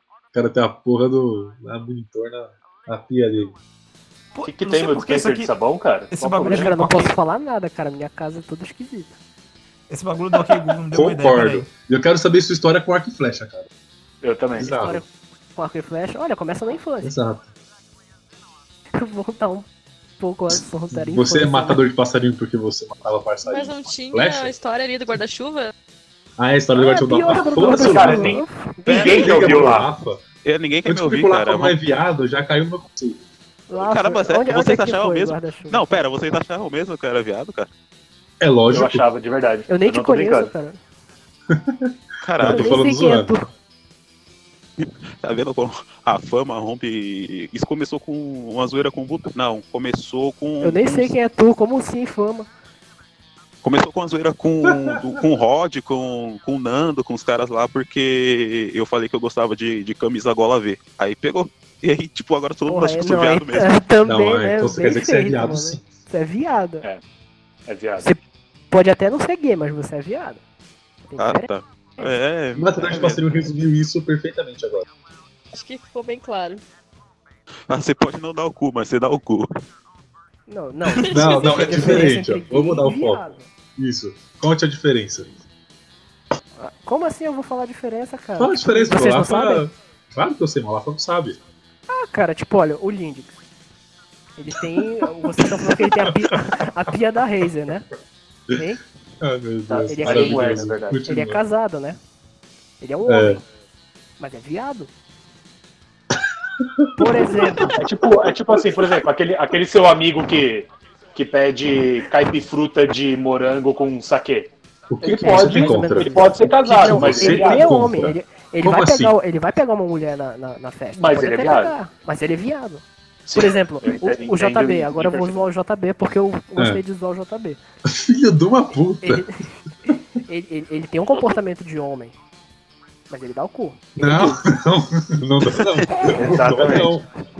o cara ter a porra do na monitor na, na pia dele. O Pô, que, que não tem sei no por que isso dispenser de aqui- sabão, cara? um esse Qual o bagulho problema? Olha, Olha, cara, eu não ok. posso falar nada, cara. Minha casa é toda esquisita. Esse bagulho do OK Google me deu uma ideia, Concordo. peraí. E eu quero saber sua história com arco e flecha, cara. Eu também. Exato. Com arco e flecha. Olha, começa na infância. Exato. Voltar um pouco antes do Rontarinho. Você é infância, matador de passarinho porque você matava Mas passarinho. não tinha Flecha? a história ali do guarda-chuva? Ah, é a história do né? Ah, gatinho da pior, Rafa. do- Foda-se, né? do- o cara, nome. tem- Ninguém Ninguém liga já ouviu pro lá. Rafa. É, ninguém quer Eu me descobri ouvir, que o Lafa cara. não é viado, já caiu no meu conceito. Lafa, Caramba, onde- sério, onde vocês é que achavam foi o mesmo? guarda-chuva? Não, pera, vocês acharam mesmo que eu era viado, cara? É Eu lógico. achava de verdade. Eu nem não te tô conheço, brincando. cara. Eu Caralho, tô nem falando sei quem é zoando. Tá vendo como a fama rompe. Isso começou com uma zoeira com o Buto? Não, começou com. Eu nem sei quem é tu, como assim, fama? Começou com uma zoeira com, do- com o Rod, com, com o Nando, com os caras lá, porque eu falei que eu gostava de, de camisa gola V. Aí pegou. E aí, tipo, agora todo mundo Porra, acha que eu é- sou não, é- viado mesmo. também, Não, é, né? então você Bem quer dizer que você é feito, viado, mano. sim. Você é viado. É viado. Você- Pode até não ser gay, mas você é viado. Tem Ah, diferença. tá. É, Matador de passarinho resumiu isso perfeitamente agora. Acho que ficou bem claro. ah, você pode não dar o cu, mas você dá o cu. Não, não. Não, não, é Tem diferença diferente, ó. entre Vou mudar o gay e foco. viado. Isso. Conte a diferença. Como assim eu vou falar a diferença, cara? Fala a diferença, Vocês pô. não Lafa. sabem? Claro que eu sei, mas o Lafa não sabe. Ah, cara, tipo, olha, o Lindy. Ele tem. Você tá falando que ele tem a pia, a pia da Razer, né? Tem? Ah, meu Tá, Deus. ele é maravilhoso. mulher, na verdade. Continua. Ele é casado, né? Ele é um É. homem. Mas é viado. Por exemplo, É tipo, é tipo assim, por exemplo, aquele, aquele seu amigo que, que pede caipifruta de morango com saquê. O que, Ele que pode, você tem mais ou contra? menos. Ele pode ser casado, não, mas ele ele é é contra. homem. Ele, ele Como vai assim? pegar, o- ele vai pegar uma mulher na, na, na festa. Mas Pode ele é até viado. pegar, mas ele é viado. Por Sim. exemplo, Eu o- o, entendo JB. isso, Agora eu vou perfeito. zoar o JB porque eu gostei de zoar o JB. Filho de uma puta. Ele, ele, ele- ele tem um comportamento de homem. Mas ele dá o cu. Não, não, não, dá, não. Exatamente. Não,